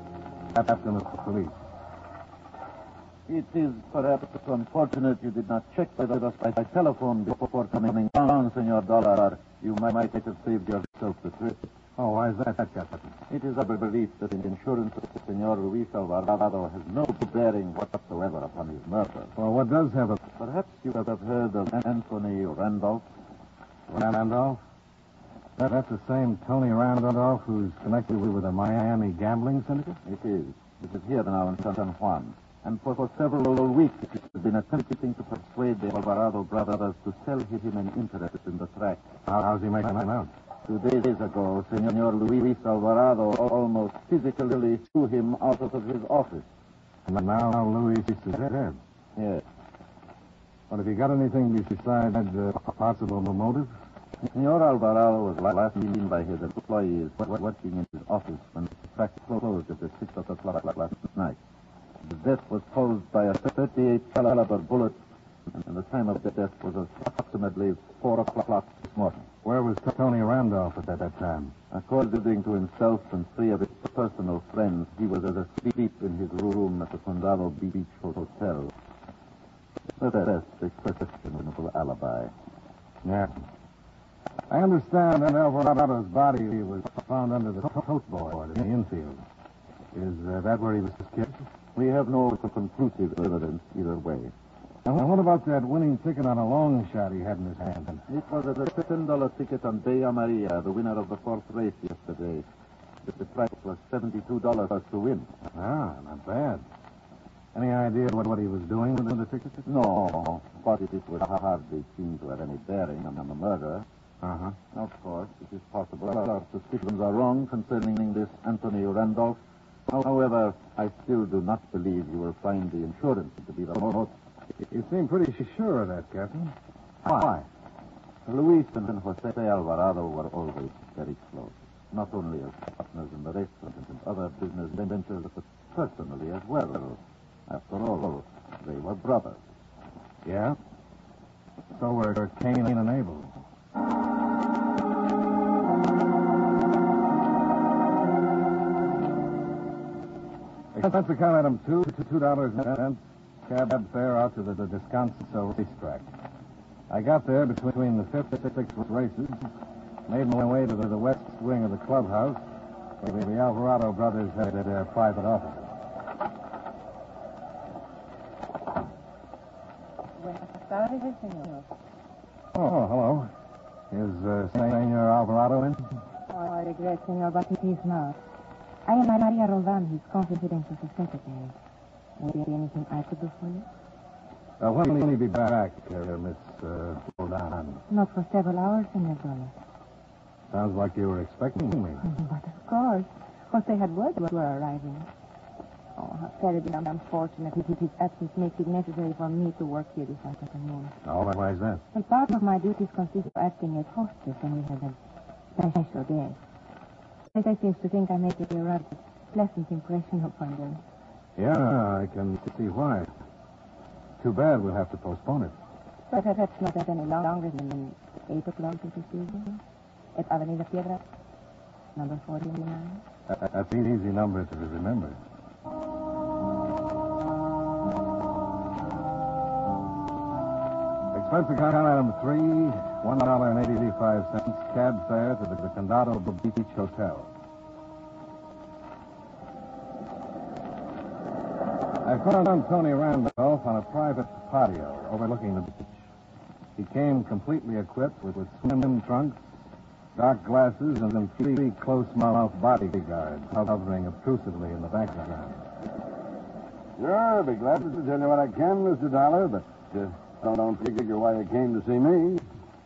captain of the police. It is perhaps unfortunate you did not check with us by telephone before coming down, Senor Dollar. You might have saved yourself the trip. Oh, why is that, Captain? It is our belief that the insurance of the Senor Luis Alvarado has no bearing whatsoever upon his murder. Well, what does have a... Perhaps you have heard of Anthony Randolph. Randolph? That, that's the same Tony Randolph who's connected with the Miami gambling syndicate? It is. It is here now in San Juan. And for, for several weeks, it has been attempting to persuade the Alvarado brothers to sell him an interest in the track. How, how's he making that out? Two days ago, Senor Luis Alvarado almost physically threw him out of his office. And now Luis is dead. Yes. But have you got anything besides uh, possible motive? Senor Alvarado was last seen by his employees working in his office when the track closed at the 6 o'clock last night. The death was caused by a 38 caliber bullet, and the time of the death was approximately 4 o'clock this morning. Where was Tony Randolph at that, time? According to himself and three of his personal friends, he was asleep in his room at the Condado Beach Hotel. But that's a questionable alibi. Yeah. I understand that Alvarado's body was found under the tote board in the infield. Is uh, that where he was killed? We have no conclusive evidence either way. And what about that winning ticket on a long shot he had in his hand? It was a $10 ticket on Bella Maria, the winner of the fourth race yesterday. The price was $72 to win. Ah, not bad. Any idea what, what he was doing with the ticket? No, but it would hardly seem to have any bearing on the murder. Uh-huh. Of course, it is possible our suspicions are wrong concerning this Anthony Randolph. However, I still do not believe you will find the insurance to be the most. You seem pretty sure of that, Captain. Why? Luis and Jose Alvarado were always very close. Not only as partners in the restaurant and other business ventures, but personally as well. After all, they were brothers. Yeah? So were Cain and Abel. Expense account item two, two dollars and. Cab fare out to the, the Descanso racetrack. I got there between the fifth and sixth races, made my way to the, the west wing of the clubhouse, where the Alvarado brothers had their private. Buenas. Oh, hello. Is uh, Senor Alvarado in? Oh, I regret, senor, but he is not. I am Maria Roldan, his confidential secretary. Would there be anything I could do for you? Uh, when will he be back, uh, Miss uh, Roldan? Not for several hours, senor Dollar. Sounds like you were expecting me. But of course. Jose had word were arriving. Oh, how terribly unfortunate. His, his absence makes it necessary for me to work here this afternoon. Oh, but why is that? Well, part of my duties consists of acting as hostess when we have a special guest. Jose seems to think I make a rather pleasant impression upon them. Yeah, I can see why. Too bad we'll have to postpone it. But that's not that any longer than 8 o'clock this evening. At Avenida Piedra, number 49. That- That's an easy number to remember. Expense account item three, one dollar and eighty-five cents. Cab fare to the, the Condado Beach Hotel. I found Tony Randolph on a private patio overlooking the beach. He came completely equipped with, with swim trunks, dark glasses, and three close-mouthed bodyguards hovering obtrusively in the background. Sure, I'll be glad to tell you what I can, Mr. Dollar, but uh, don't, figure why you came to see me.